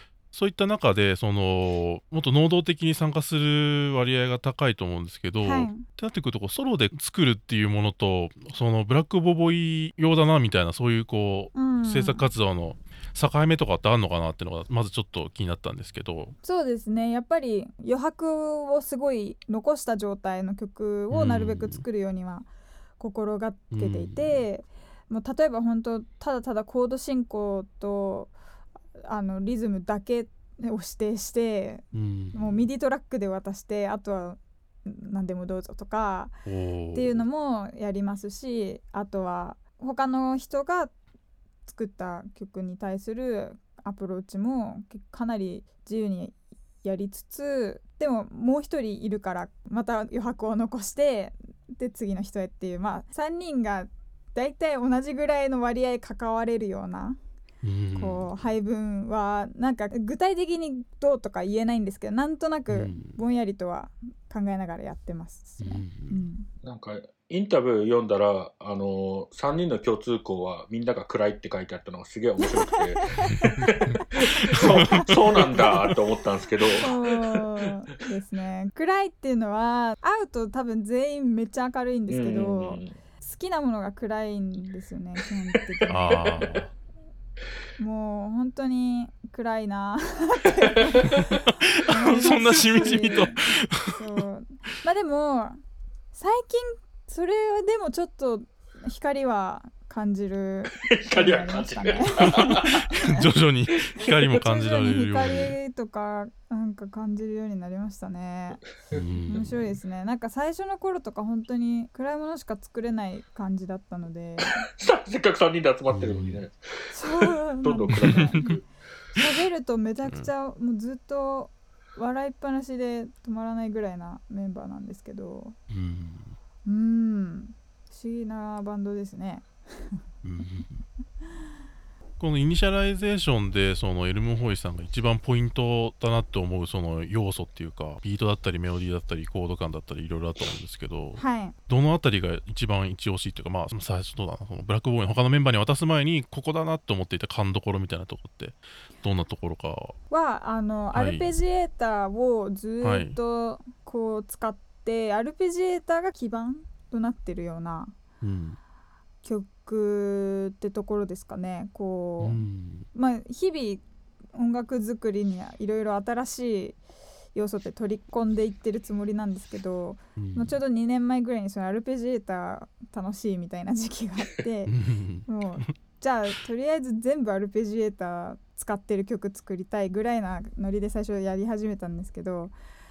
そういった中でそのもっと能動的に参加する割合が高いと思うんですけど、はい、ってなってくるとこうソロで作るっていうものとそのブラックボボイ用だなみたいなそういうこう、うん、制作活動の境目とかってあるのかなっていうのがまずちょっと気になったんですけど。そうですね。やっぱり余白をすごい残した状態の曲をなるべく作るようには心がけていて、うん、もう例えば本当ただただコード進行とあのリズムだけを指定して、うん、もうミディトラックで渡してあとは何でもどうぞとかっていうのもやりますしあとは他の人が作った曲に対するアプローチもかなり自由にやりつつでももう一人いるからまた余白を残してで次の人へっていうまあ3人が大体同じぐらいの割合関われるようなこう配分はなんか具体的にどうとか言えないんですけどなんとなくぼんやりとは考えながらやってます。ね。なんかインタビュー読んだらあの3人の共通項はみんなが暗いって書いてあったのがすげえ面白くて。そうそうなんだと思ったんですけど。そうですね。暗いっていうのは会うと多分全員めっちゃ明るいんですけど好きなものが暗いんですよね基本的に。もう本当に暗いな。そんなしみじみと。そう。まあでも最近それでもちょっと光は感じる、光は感じる。徐々に光も感じられるように。光とかなんか感じるようになりましたね。面白いですね。なんか最初の頃とか本当に暗いものしか作れない感じだったので。せっかく3人で集まってるのにね。そうどんどん暗くなってく喋るとめちゃくちゃ、もうずっと笑いっぱなしで止まらないぐらいなメンバーなんですけど。うん。不思議なバンドですねこのイニシャライゼーションでそのエルム・ホイさんが一番ポイントだなって思うその要素っていうかビートだったりメロディーだったりコード感だったりいろいろあると思うんですけど、はい、どの辺りが一番一押しっていうかまあ最初どうだな。そのブラックボーイの他のメンバーに渡す前にここだなって思っていた勘どころみたいなところってどんなところか。はあの、はい、アルペジエーターをずっとこう使って、はい、アルペジエーターが基盤となってるような、うん曲ってところですかね。こう、うん、まあ日々音楽作りにはいろいろ新しい要素って取り込んでいってるつもりなんですけど、うん、もうちょうど2年前ぐらいにそのアルペジエーター楽しいみたいな時期があってもうじゃあとりあえず全部アルペジエーター使ってる曲作りたいぐらいなノリで最初やり始めたんですけど